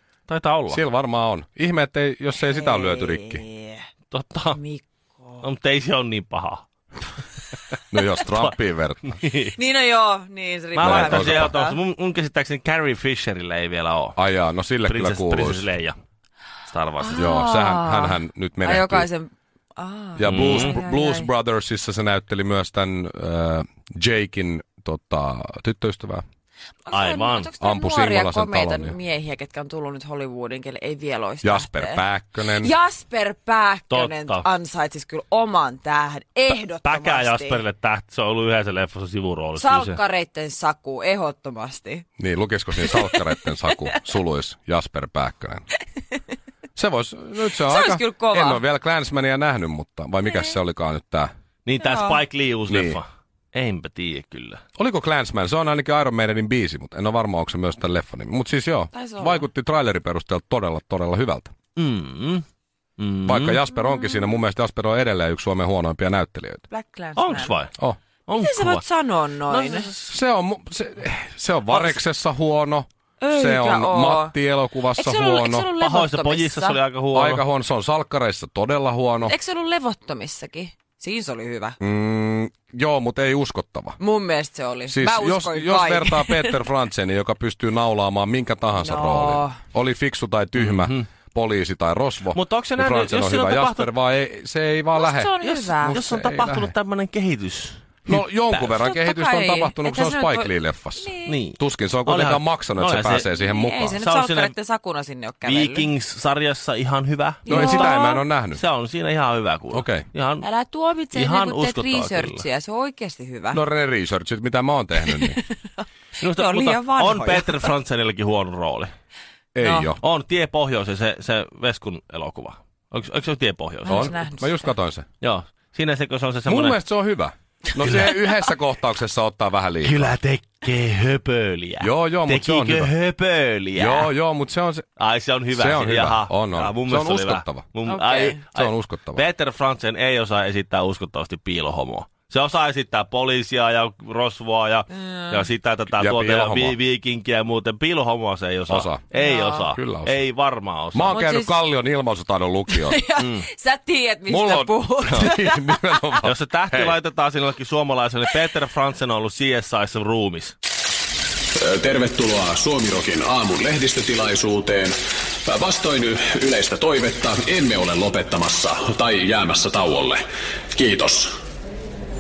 Taitaa olla. Siellä varmaan on. Ihme, että ei, jos ei sitä ole lyöty rikki. Ei, Totta. Mikko. No, mutta ei se ole niin paha. No jos Trumpiin vertaa. Niin no joo, niin se riippuu Mä laitan laitan toisaalta. siihen mitä autoon. Mun, mun käsittääkseni Carrie Fisherille ei vielä ole. Ajaa, no sille kyllä Princess, Princess kuuluisi. Leia. Star Warsista. Joo, sähän, Aa. hänhän nyt Ai menehtyy. jokaisen... Aa. Ja Blues, Mm. mm. Ai, ai, Blues ai. Brothersissa se näytteli myös tämän äh, Jakein tota, tyttöystävää. Onko tää- Aivan. onko tää Ampu nuoria Singolaisen komeita talon, joo. miehiä, ketkä on tullut nyt Hollywoodin, kelle ei vielä olisi Jasper tähteä? Pääkkönen. Jasper Pääkkönen Totta. ansaitsisi kyllä oman tähden, ehdottomasti. Päkää Jasperille tähti, se on ollut yhdessä leffassa sivuroolissa. Kyllä se- Salkkareitten saku, ehdottomasti. Niin, lukisiko siinä salkkareitten saku suluis Jasper Pääkkönen? Se vois, nyt se on Se aika, olisi kyllä kova. en ole vielä Clansmania nähnyt, mutta vai mikä se olikaan nyt tää? Niin tää Joo. Spike Lee uusi Niin. leffa. Enpä tiedä kyllä. Oliko Clansman? Se on ainakin Iron Maidenin biisi, mutta en ole varma, onko se myös tämän leffan nimi. Mutta siis joo, Taisi olla. vaikutti trailerin perusteella todella, todella hyvältä. Mm. Mm. Vaikka Jasper onkin siinä, mun mielestä Jasper on edelleen yksi Suomen huonoimpia näyttelijöitä. Black Clans Onks vai? Oh. Onks Miten sä vai? voit sanoa noin? No No, se- Se on, mu- se, se on Vareksessa huono, Eikä se on oo. Matti-elokuvassa eikö se ollut, eikö se huono, ollut Pahoissa levottomissa? pojissa se oli aika No. huono. aika huono, se on salkkareissa todella huono. Eikö se ollut levottomissakin? Siinä se oli hyvä. Mm, joo, mutta ei uskottava. Mun mielestä se oli. Siis Mä jos, uskoin jos kaiken. vertaa Peter Frantzeni, joka pystyy naulaamaan minkä tahansa No. roolin, oli fiksu tai tyhmä, mm-hmm. poliisi tai rosvo, Mutta onks se niin nähnyt- Frantzen jos on siinä hyvä. on tapahtu- Jasper vaan ei, se ei vaan Musta lähe. se on Jos, hyvä. jos on Se ei tapahtunut lähde. tämmönen kehitys. No jonkun verran Totta kehitystä on kai. tapahtunut, kun se on Eihän se nyt voi- Spike Lee-leffassa. Niin. Niin. Tuskin se on kuitenkaan Olihan- maksanut, että se olihan se- pääsee siihen Niin, Ei mukaan. se nyt Se on siinä- salkkareitten sakuna sinne ole kävellyt. Vikings-sarjassa ihan hyvä. No ei Joo. sitä en mä en ole nähnyt. Se on siinä ihan hyvä kuulla. Okei. Ihan... Älä tuomitse Ihan ennen kuin teet uskotaan researchia, se on oikeasti hyvä. No ne researchit, mitä mä oon tehnyt, niin Minusta, on liian mutta on vanhoja. Peter Frantzenillakin huono rooli. ei No. oo. On Tie pohjoiseen se, se Veskun elokuva. Onko, onko se Tie pohjoiseen? Mä en On. ois nähnyt Mä just sitä. katoin sen. Joo. Siinä se, kun se on se Mun semmoinen... mielestä se on hyvä. No se yhdessä kohtauksessa ottaa vähän liikaa. Kyllä tekee höpöliä. Joo, joo, mut se on Tekikö hyvä. höpöliä? Joo, joo, mutta se on se, Ai se on hyvä. Se on hyvä. Jaha. On, on. Ah, mun Se mielestä on oli hyvä. uskottava. Mun, Okei. ai, se ai, on uskottava. Peter Frantzen ei osaa esittää uskottavasti piilohomoa. Se osaa esittää poliisia ja rosvoa ja, mm. ja sitä tätä Ja tuota ja piilohomoa. vi- viikinkiä ja muuten. Piilohomoa se ei osaa. Osaa. Ei Joo. osaa. Kyllä osaa. Ei varmaan osaa. Mä oon Mut käynyt siis- Kallion ilmaisutaidon lukioon. Sä tiedät, mistä Mulla on- puhut. Niin, nimenomaan. Jos se tähti Hei. laitetaan sinullekin suomalaiselle, niin Peter Frantzen on ollut CSIssä ruumis. Ö, Tervetuloa Suomirokin aamun lehdistötilaisuuteen. Ö, Vastoin yleistä toivetta emme ole lopettamassa tai jäämässä tauolle. Kiitos.